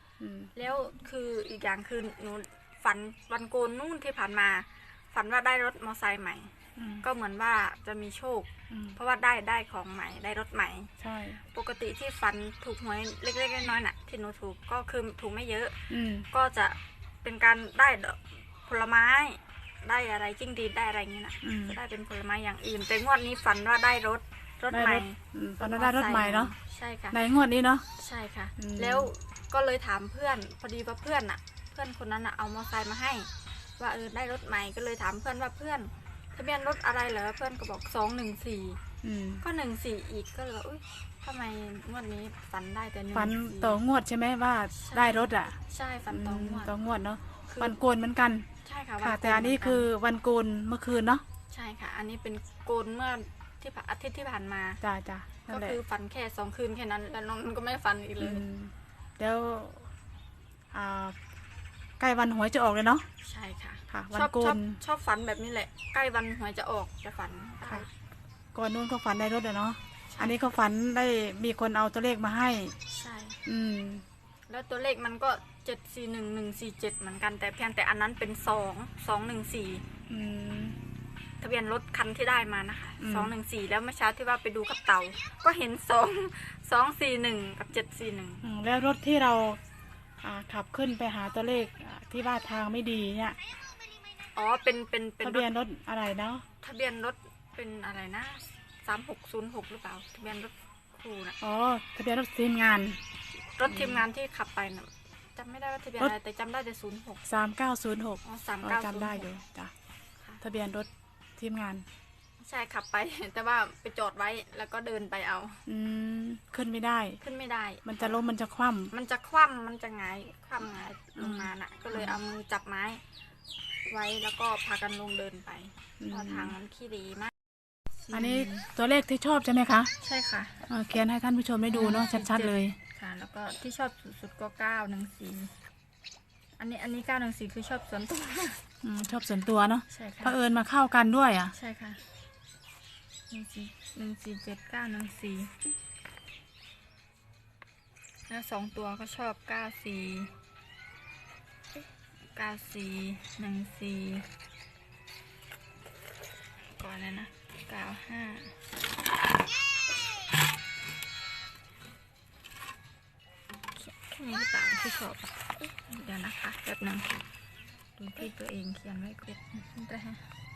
อืมแล้วคืออีกอย่างคือหนูฝันวันโกนนู่นที่ผ่านมา ฝันว่าได้รถมอเตอร์ไซค์ใหม่อืมก็เหมือนว่าจะมีโชคอืมเพราะว่าได้ได้ของใหม่ได้รถใหม่ ใช่ ปกติที่ฝันถูกหวยเล็กๆน้อยๆน่ะ ที่หนูถูกก็คือถูกไม่เยอะอืมก็จะเป็นการได้ดอกผลไม้ได้อะไรจิ้งดีดได้อะไรอย่างนี้นะอืมจะได้เป็นผลไม้อย่างอื่น แต่งวดนี้ฝันว่าได้รถ รถได้ใหรม่ถอืมตอนนั้นได้รถใหม่เนาะใช่ค่ะ ในงวดนี้เนาะ ใช่ค่ะ อืม แล้วก็เลยถามเพื่อน พอดีว่าเพื่อนน่ะเพื่อนคนนั้นน่ะเอามอเตอร์ไซค์มาให้ ว่าเออได้รถใหม่ก็เลยถามเพื่อนว่าเพื่อนทะเบียนรถอะไรเหรอเพื่อนก็บอกสองหนึ่งสี่อืมก็หนึ่งสี่อีกก็เลยว่าอุ้ยทำไมงวดนี้ฝันได้แต่หนึ่งฝันสี่ต่องวดใช่ไหมว่าได้รถอะใช่ฝันต่องวด ต่องวดเนาะคือ วันโกนเหมือนกัน ใช่ค่ะค่ะ วัโกแต่อันนี้เหมืกัคือวันโกนเมื่อคืนเนาะ ใช่ค่ะ อันนี้เป็นโกนเมื่อ ที่ผ่านอาทิตย์ที่ผ่านมา จ้าจ้านั่ก็นแหละคือฝันแค่สองคืนแค่นั้น แล้วน้องก็ไม่ฝันอีกเลอืย มแล้วอ่าใกล้วันหวยจะออกเลยเนาะ ใช่ค่ะ ค่ะวันชอบโกนชอบชอบฝันแบบนี้แหละ ใกล้วันหวยจะออกจะฝันได้ค่ะ ก่อนนู้นก็ฝันได้รถอะเนาะ ใช่อันนี้ก็ฝันได้มีคนเอาตัวเลขมาให้ ใช่ อืม แล้วตัวเลขมันก็เจ็ดสี่หนึ่งหนึ่งสี่เจ็ดเหมือนกันแต่เพียงแต่อันนั้นเป็นสองสองหนึ่งสี่อืม ทะเบียนรถคันที่ได้มานะคะอืมสองหนึ่งสี่แล้วเมื่อเช้าที่ว่าไปดูกับเต่าก็เห็นสองสองสี่หนึ่งกับเจ็ดสี่หนึ่งอืมแล้วรถที่เราอ่าขับขึ้นไปหาตัวเลขอ่าที่ว่าทางไม่ดีเนี่ยอ๋อเป็นเป็นเป็นทะรเบียถนรถอะไรเนาะทะเบียนรถเป็นอะไรนะสามหกศูนย์หกหรือเปล่า ทะเบียนรถครูนะอ๋อทะเบียนรถทีมงาน รถทีมงานที่ขับไปนะจำไม่ได้ว่าทะเบียนอะไรแต่จำได้แต่ศูนย์หกสามเก้าศูนย์หกอ๋อสามเก้าจำได้อยู่จ้ะทะเบียนรถ ทีมงาน ใช่ขับไป แต่ว่าไปจอดไว้แล้วก็เดินไปเอา อืมขึ้นไม่ได้ ขึ้นไม่ได้ มันจะล้มมันจะคว่มันจะคว่ำมันจะหงายคว่ำหงายลงมาน่ะ ก็เลยเอามือจับไม้ ไว้แล้วก็พากันลงเดินไปำอืมเพราะทางมันขี้ดีมาก อันนี้ตัวเลขที่ชอบใช่ไหมคะใช่ค่ะอ่าเขียนให้ท่านผู้ชมได้ดูเนาะชัดๆเลย ค่ะ แล้วก็ที่ชอบสุดๆก็เก้าหนึ่งสี่อันนี้อันนี้เก้าหนึ่งสี่คือชอบส่วนตัว อืมชอบส่วนตัวเนาะใช่เผค่ะอิญมาเข้ากันด้วยอะ ใช่ค่ะหนึ่งสี่หนึ่งสี่เจ็ดเก้าหนึ่งสี่แล้วสองตัวก็ชอบเก้าสี่เก้าสี่หนึ่งสี่ก่อนเลยนะเก้าห้าแค่นี้หรือเปล่าที่ชอบอะเดี๋ยวนะคะแป๊บหนึง ดูที่ตัวเองเขียนไว้เก็บได้ฮะ